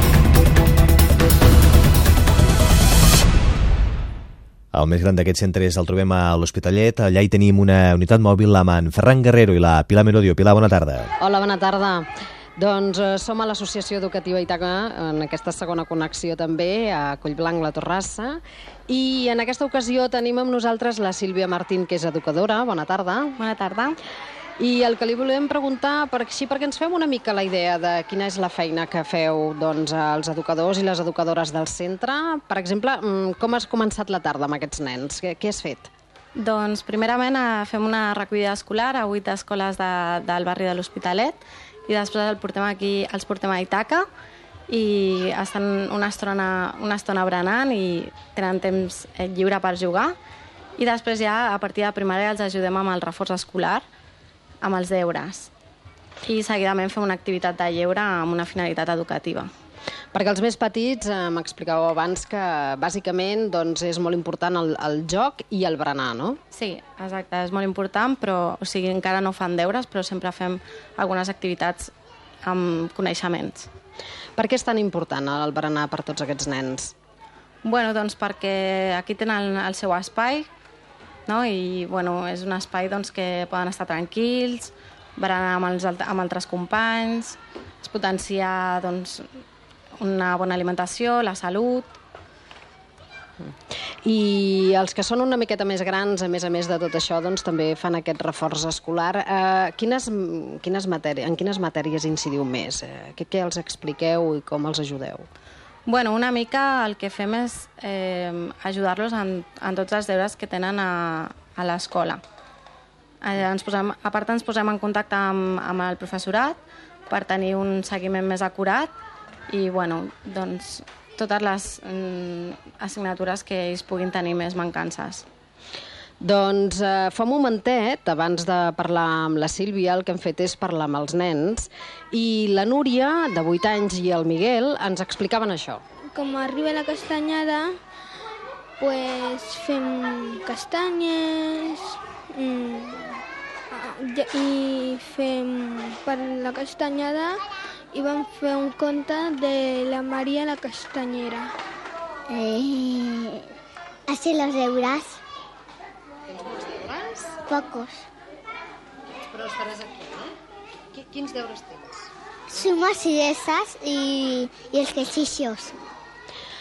El més gran d'aquest centres el trobem a l'Hospitalet. Allà hi tenim una unitat mòbil amb en Ferran Guerrero i la Pilar Merodio. Pilar, bona tarda. Hola, bona tarda. Doncs eh, som a l'Associació Educativa Itaca, en aquesta segona connexió també, a Collblanc, la Torrassa, i en aquesta ocasió tenim amb nosaltres la Sílvia Martín, que és educadora. Bona tarda. Bona tarda. I el que li volem preguntar, per, així perquè ens fem una mica la idea de quina és la feina que feu doncs, els educadors i les educadores del centre. Per exemple, mm, com has començat la tarda amb aquests nens? Què, què has fet? Doncs primerament eh, fem una recollida escolar a vuit escoles de, del barri de l'Hospitalet i després el portem aquí, els portem a Itaca i estan una estona, una estona berenant i tenen temps eh, lliure per jugar i després ja a partir de primària els ajudem amb el reforç escolar amb els deures i seguidament fem una activitat de lleure amb una finalitat educativa. Perquè els més petits, eh, m'explicàveu abans que bàsicament doncs, és molt important el, el joc i el berenar, no? Sí, exacte, és molt important, però o sigui, encara no fan deures, però sempre fem algunes activitats amb coneixements. Per què és tan important el berenar per tots aquests nens? Bueno, doncs perquè aquí tenen el, el seu espai, no? i bueno, és un espai doncs, que poden estar tranquils, berenar amb, els, amb altres companys, es potencia doncs, una bona alimentació, la salut... I els que són una miqueta més grans, a més a més de tot això, doncs, també fan aquest reforç escolar. Eh, quines, quines matèries, en quines matèries incidiu més? Eh, què, què els expliqueu i com els ajudeu? Bueno, una mica el que fem és eh, ajudar-los en, en tots els deures que tenen a, a l'escola. Eh, a part ens posem en contacte amb, amb el professorat per tenir un seguiment més acurat i bueno, doncs, totes les mm, assignatures que ells puguin tenir més mancances. Doncs eh, fa un momentet, abans de parlar amb la Sílvia, el que hem fet és parlar amb els nens i la Núria, de 8 anys, i el Miguel ens explicaven això. Com arriba la castanyada, pues fem castanyes mm, i fem per la castanyada i vam fer un conte de la Maria la castanyera. Eh, hacer los deures. Tens molts deures? Pocos. Però els faràs aquí, no? Quins deures tens? Sumas y esas y, y els exercicios.